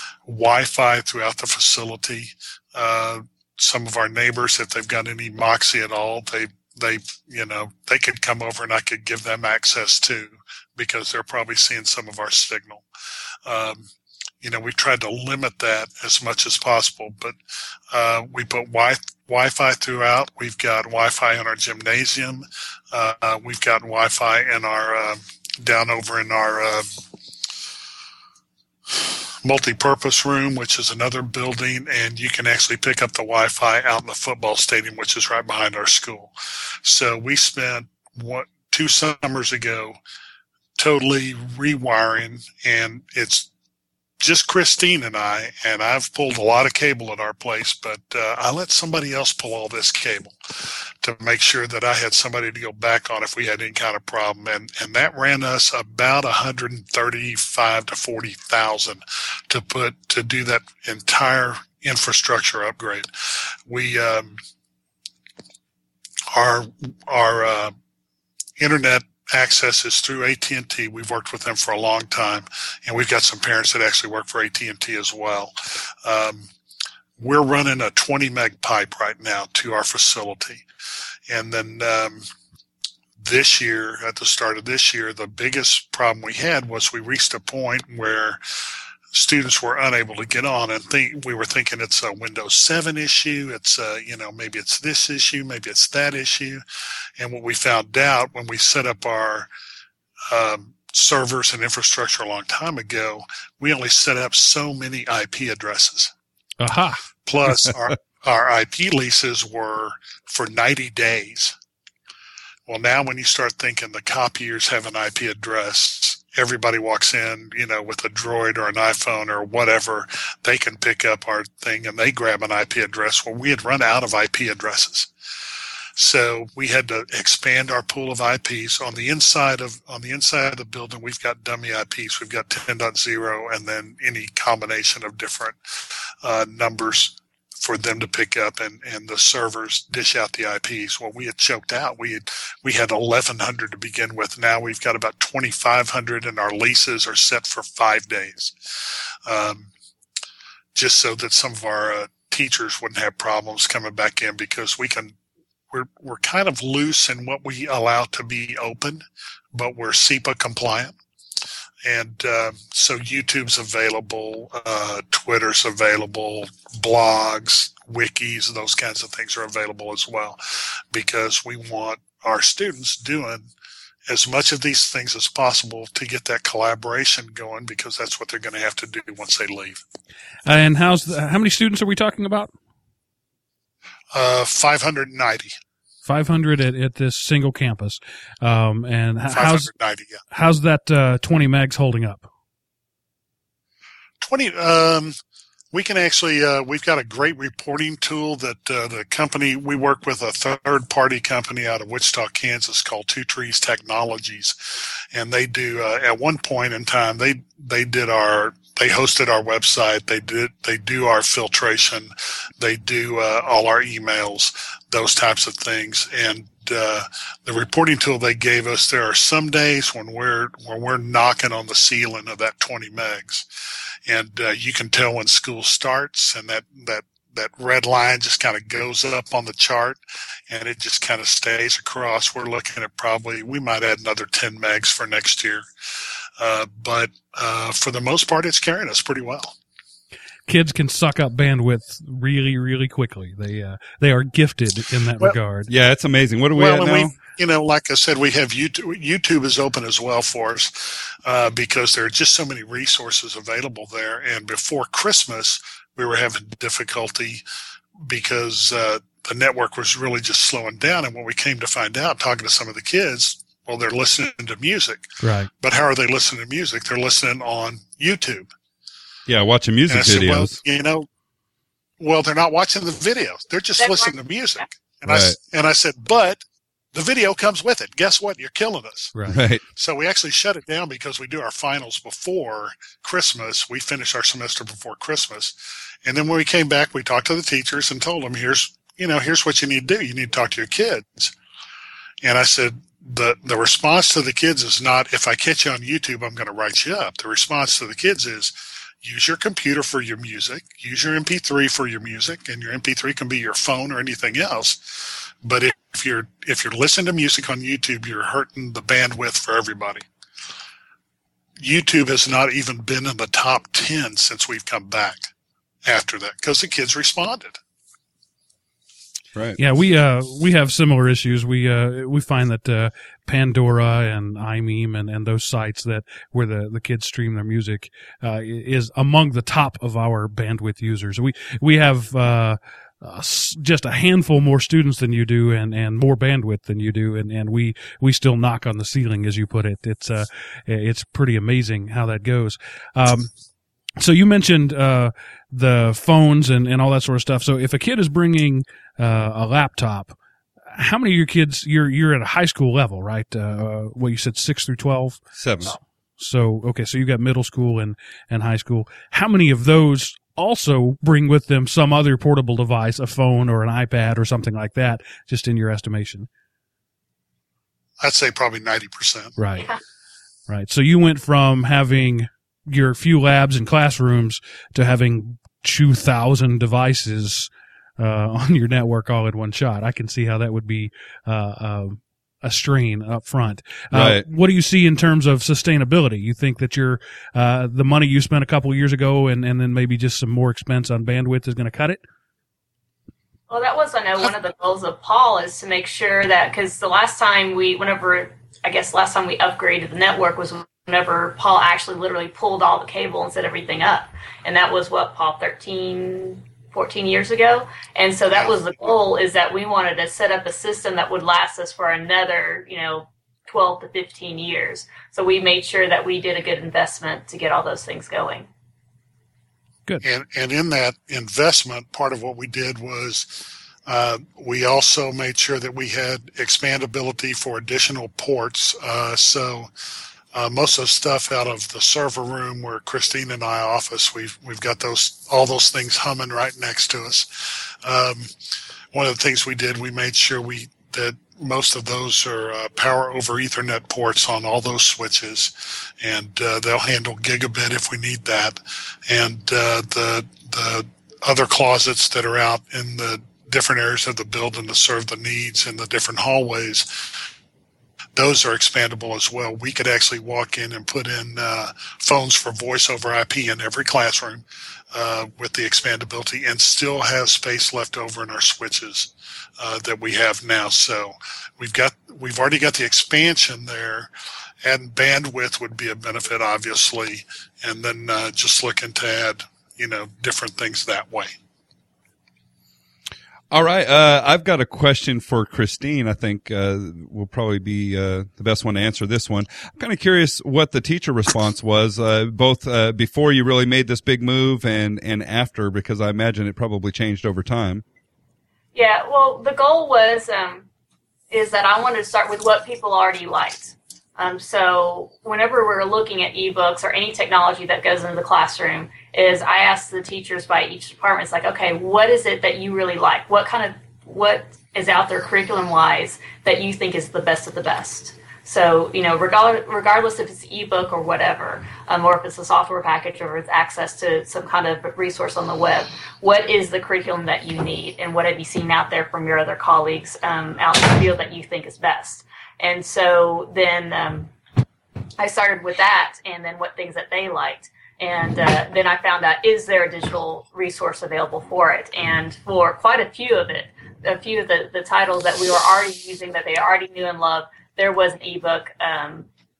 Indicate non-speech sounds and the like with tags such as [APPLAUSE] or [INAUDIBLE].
Wi Fi throughout the facility. Uh, some of our neighbors, if they've got any Moxie at all, they they you know they could come over and I could give them access too because they're probably seeing some of our signal. Um, you know, we've tried to limit that as much as possible, but uh, we put wi- Wi-Fi throughout. We've got Wi-Fi in our gymnasium. Uh, we've got Wi-Fi in our uh, down over in our uh, multi-purpose room, which is another building, and you can actually pick up the Wi-Fi out in the football stadium, which is right behind our school. So we spent what two summers ago totally rewiring, and it's just Christine and I, and I've pulled a lot of cable at our place, but uh, I let somebody else pull all this cable to make sure that I had somebody to go back on if we had any kind of problem, and and that ran us about 135 to 40 thousand to put to do that entire infrastructure upgrade. We um, our our uh, internet access is through AT&T. We've worked with them for a long time, and we've got some parents that actually work for AT&T as well. Um, we're running a 20 meg pipe right now to our facility, and then um, this year, at the start of this year, the biggest problem we had was we reached a point where students were unable to get on and think we were thinking it's a windows 7 issue it's a, you know maybe it's this issue maybe it's that issue. And what we found out when we set up our um, servers and infrastructure a long time ago we only set up so many ip addresses. Aha. Plus [LAUGHS] our our ip leases were for 90 days. Well now when you start thinking the copiers have an ip address everybody walks in, you know, with a droid or an iPhone or whatever, they can pick up our thing and they grab an IP address. Well, we had run out of IP addresses. So we had to expand our pool of IPs on the inside of on the inside of the building. We've got dummy IPs. We've got 10.0 and then any combination of different uh, numbers for them to pick up and, and the servers dish out the IPs. Well, we had choked out. We had, we had 1100 to begin with. Now we've got about 2500 and our leases are set for five days. Um, just so that some of our uh, teachers wouldn't have problems coming back in because we can, we're, we're kind of loose in what we allow to be open, but we're CIPA compliant and uh, so YouTube's available, uh, Twitter's available, blogs, wikis, those kinds of things are available as well, because we want our students doing as much of these things as possible to get that collaboration going, because that's what they're going to have to do once they leave. And how's the, how many students are we talking about? Uh, 590. 500 at, at this single campus. Um, and how's, yeah. how's that, uh, 20 megs holding up? 20 um, we can actually uh, we've got a great reporting tool that uh, the company we work with a third party company out of wichita kansas called two trees technologies and they do uh, at one point in time they they did our they hosted our website. They did they do our filtration. They do uh, all our emails those types of things. And uh, the reporting tool they gave us there are some days when we're when we're knocking on the ceiling of that 20 megs. And uh, you can tell when school starts and that that that red line just kind of goes up on the chart and it just kind of stays across. We're looking at probably we might add another 10 megs for next year but uh, for the most part it's carrying us pretty well Kids can suck up bandwidth really, really quickly. They, uh, they are gifted in that Well, regard. Yeah, it's amazing. What are we well, at now? we, you know, like I said, we have YouTube. YouTube is open as well for us uh, because there are just so many resources available there. And before Christmas, we were having difficulty because uh, the network was really just slowing down. And when we came to find out, talking to some of the kids, well, they're listening to music. Right. But how are they listening to music? They're listening on YouTube. yeah, watching music I said, well, videos. you know, well, they're not watching the videos. They're just They're listening to music. And I s- and I said, but the video comes with it. Guess what? You're killing us. Right. Right. So we actually shut it down because we do our finals before Christmas. We finish our semester before Christmas. And then when we came back, we talked to the teachers and told them, here's, you know, here's what you need to do. You need to talk to your kids. And I said, the, the response to the kids is not, if I catch you on YouTube, I'm going to write you up. The response to the kids is, use your computer for your music, use your MP3 for your music, and your MP3 can be your phone or anything else. But if you're if you're listening to music on YouTube, you're hurting the bandwidth for everybody. YouTube has not even been in the top 10 since we've come back after that because the kids responded. Right. Yeah, we uh we have similar issues. We uh we find that uh Pandora and iMeem and, and those sites that where the, the kids stream their music uh is among the top of our bandwidth users. We we have uh uh, just a handful more students than you do and, and more bandwidth than you do and, and we we still knock on the ceiling as you put it it's uh it's pretty amazing how that goes um so you mentioned uh the phones and, and all that sort of stuff so if a kid is bringing uh, a laptop how many of your kids you're you're at a high school level right uh what you said 6 through 12 Seven. so okay, so you got middle school and and high school. How many of those also bring with them some other portable device, a phone or an iPad or something like that? Just in your estimation, I'd say probably 90%. right? Right. So you went from having your few labs and classrooms to having two thousand devices uh, [LAUGHS] on your network all in one shot. I can see how that would be uh, uh, a strain up front. Uh, What do you see in terms of sustainability? You think that your uh, the money you spent a couple years ago and, and then maybe just some more expense on bandwidth is going to cut it? Well, that was, I know, one of the goals of Paul is to make sure that because the last time we, whenever, I guess last time we upgraded the network was whenever Paul actually literally pulled all the cable and set everything up. And that was what, Paul, 13, 14 years ago? And so that was the goal is that we wanted to set up a system that would last us for another, you know, 12 to 15 years. So we made sure that we did a good investment to get all those things going. Good. And, and in that investment, part of what we did was uh, we also made sure that we had expandability for additional ports. Uh, so uh, most of the stuff out of the server room where Christine and I office, we've we've got those all those things humming right next to us. Um, one of the things we did, we made sure we that most of those are uh, power over Ethernet ports on all those switches, and uh, they'll handle gigabit if we need that. And uh, the the other closets that are out in the different areas of the building to serve the needs in the different hallways, those are expandable as well. We could actually walk in and put in uh, phones for voice over IP in every classroom uh, with the expandability and still have space left over in our switches uh, that we have now. So we've got we've already got the expansion there, and bandwidth would be a benefit, obviously, and then uh, just looking to add you know different things that way. All right. Uh, I've got a question for Christine. I think uh, will probably be uh, the best one to answer this one. I'm kind of curious what the teacher response was, uh, both uh, before you really made this big move and and after, because I imagine it probably changed over time. Yeah, well, the goal was um, is that I wanted to start with what people already liked. Um, so whenever we're looking at ebooks or any technology that goes into the classroom, is I ask the teachers by each department, it's like, okay, what is it that you really like? What kind of what is out there curriculum wise that you think is the best of the best? So, you know, regardless, regardless if it's ebook or whatever, um, or if it's a software package or it's access to some kind of resource on the web, what is the curriculum that you need? And what have you seen out there from your other colleagues um, out in the field that you think is best? And so then um, I started with that and then what things that they liked. And uh, then I found out is there a digital resource available for it? And for quite a few of it, a few of the, the titles that we were already using that they already knew and loved, there was an ebook um,